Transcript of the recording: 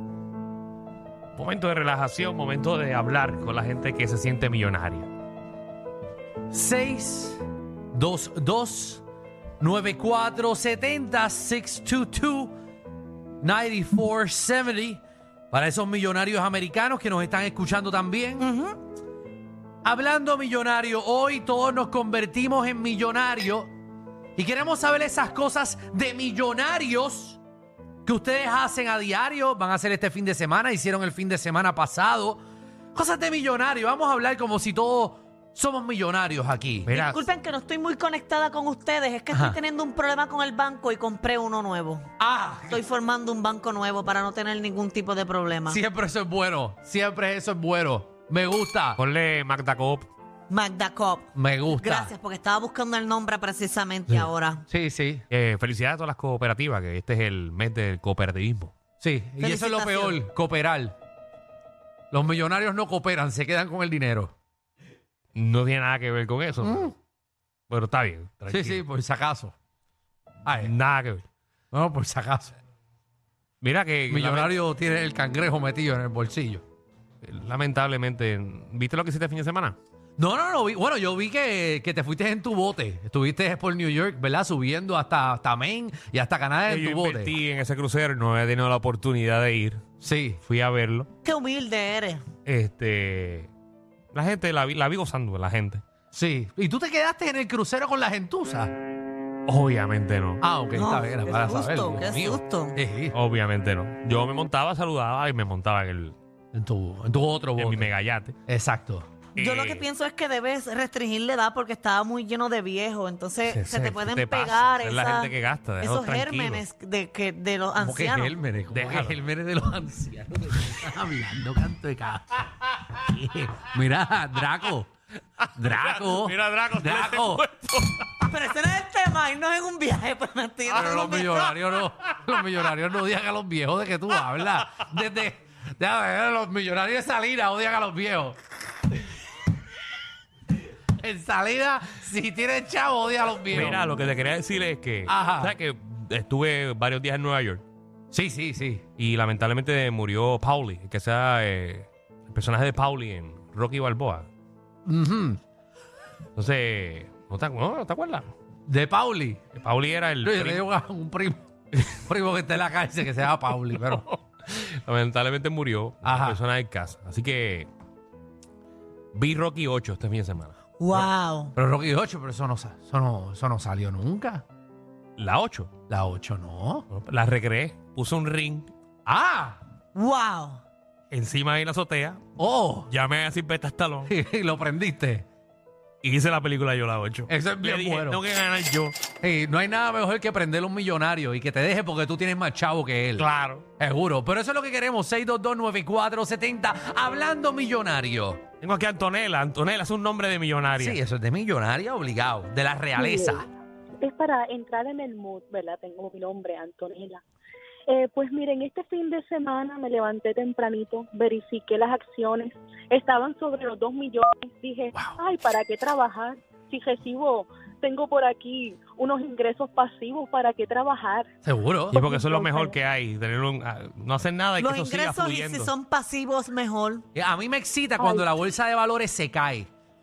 Momento de relajación, momento de hablar con la gente que se siente millonaria. 622 9470 622 9470 para esos millonarios americanos que nos están escuchando también. Hablando millonario, hoy todos nos convertimos en millonarios y queremos saber esas cosas de millonarios que ustedes hacen a diario, van a hacer este fin de semana, hicieron el fin de semana pasado. Cosas de millonario, vamos a hablar como si todos somos millonarios aquí. Mira, Disculpen que no estoy muy conectada con ustedes, es que estoy Ajá. teniendo un problema con el banco y compré uno nuevo. Ah, Estoy formando un banco nuevo para no tener ningún tipo de problema. siempre eso es bueno, siempre eso es bueno. Me gusta, ponle Magda Coop. Magda Cop. me gusta. Gracias, porque estaba buscando el nombre precisamente ahora. Sí, sí, Eh, felicidades a todas las cooperativas, que este es el mes del cooperativismo. sí. Y eso es lo peor, cooperar. Los millonarios no cooperan, se quedan con el dinero. No tiene nada que ver con eso. Pero está bien. tranquilo. Sí, sí, por si acaso. Ay, Nada que ver. no, por si acaso. Mira que El millonario tiene el cangrejo metido en el bolsillo. lament- lamentablemente, ¿viste lo que hiciste el fin de semana? No, no, no. vi- Bueno, yo vi que, que te fuiste en tu bote. Estuviste por New York, ¿verdad? Subiendo hasta, hasta Maine y hasta Canadá en Eh, yo tu bote. invertí en ese crucero y no he tenido la oportunidad de ir. Sí. Fui a verlo. Qué humilde eres. Este, la gente, la vi, la vi gozando, la gente. Sí. ¿Y tú te quedaste en el crucero con la gentuza? Obviamente no. Ah, ok, No, está bien, era qué para susto, saber. Dios qué mío. susto. Sí, Obviamente no. Yo me montaba, saludaba y me montaba en, el, En tu, en tu otro en mi bote. megayate. Exacto. Yo lo Eh, que pienso es que debes restringir la edad porque estaba muy lleno de viejo, entonces Sí, se sí, te tú pueden te pasas, pegar es la esa- gente que gasta, déjalos esos tranquilos. gérmenes de, que, de los ¿Cómo que ancianos. gérmenes? ¿Cómo que Déjalo. gérmenes de los ancianos? ¿De qué estás hablando, canto de caja? ¿Qué? Mira, Draco. Draco. Mira, Draco, tú le haces Draco. Pero ese no es el tema, irnos en un viaje, pues me Ah, estoy Pero los entendiendo. millonarios no, los millonarios no odian a los viejos de que tú hablas. Desde, déjame ver, los millonarios de Salina odian a los viejos. En Salina, si tienen chavo, odia a los viejos. Mira, lo que te quería decir es que, Ajá. ¿sabes que estuve varios días en Nueva York Sí, sí, sí. y lamentablemente murió Pauli, el que sea eh, el personaje de Pauli en Rocky Balboa. Ujú. Entonces, ¿no te, acu- no te acuerdas? De Pauli. Que Pauli era el... Yo le primo. digo a un primo, un primo que está en la cárcel que se llama Pauli, pero. lamentablemente murió una Ajá. persona del casa. Así que vi Rocky 8 este fin de semana. Wow. Pero Rocky 8, pero eso no, sa- eso no, eso no salió nunca. La 8. La 8 no. La recreé. Puse un ring ¡Ah! Wow. encima de la azotea. ¡Oh! Llamé a Silvestre Stallone Y lo prendiste. y hice la película yo la 8. Eso es bien Le dije, bueno. Tengo que ganar yo. Y no hay nada mejor que prender a un millonario y que te deje porque tú tienes más chavo que él. Claro. Seguro. Pero eso es lo que queremos. 6229470. Hablando millonario. Tengo aquí a Antonella. Antonella es un nombre de millonaria. Sí, eso es de millonaria obligado. De la realeza. es para entrar en el mood, ¿verdad? Tengo mi nombre, Antonella. Eh, pues miren, este fin de semana me levanté tempranito, verifiqué las acciones, estaban sobre los dos millones, dije, Wow. ay, ¿para qué trabajar? Si recibo, tengo por aquí unos ingresos pasivos, ¿para qué trabajar? Seguro. Y porque eso es lo mejor que hay. Tener un- ah, no hacer nada y Los que eso siga ingresos y fluyendo. si son pasivos, mejor. Eh, A mí me excita cuando la bolsa de valores se cae.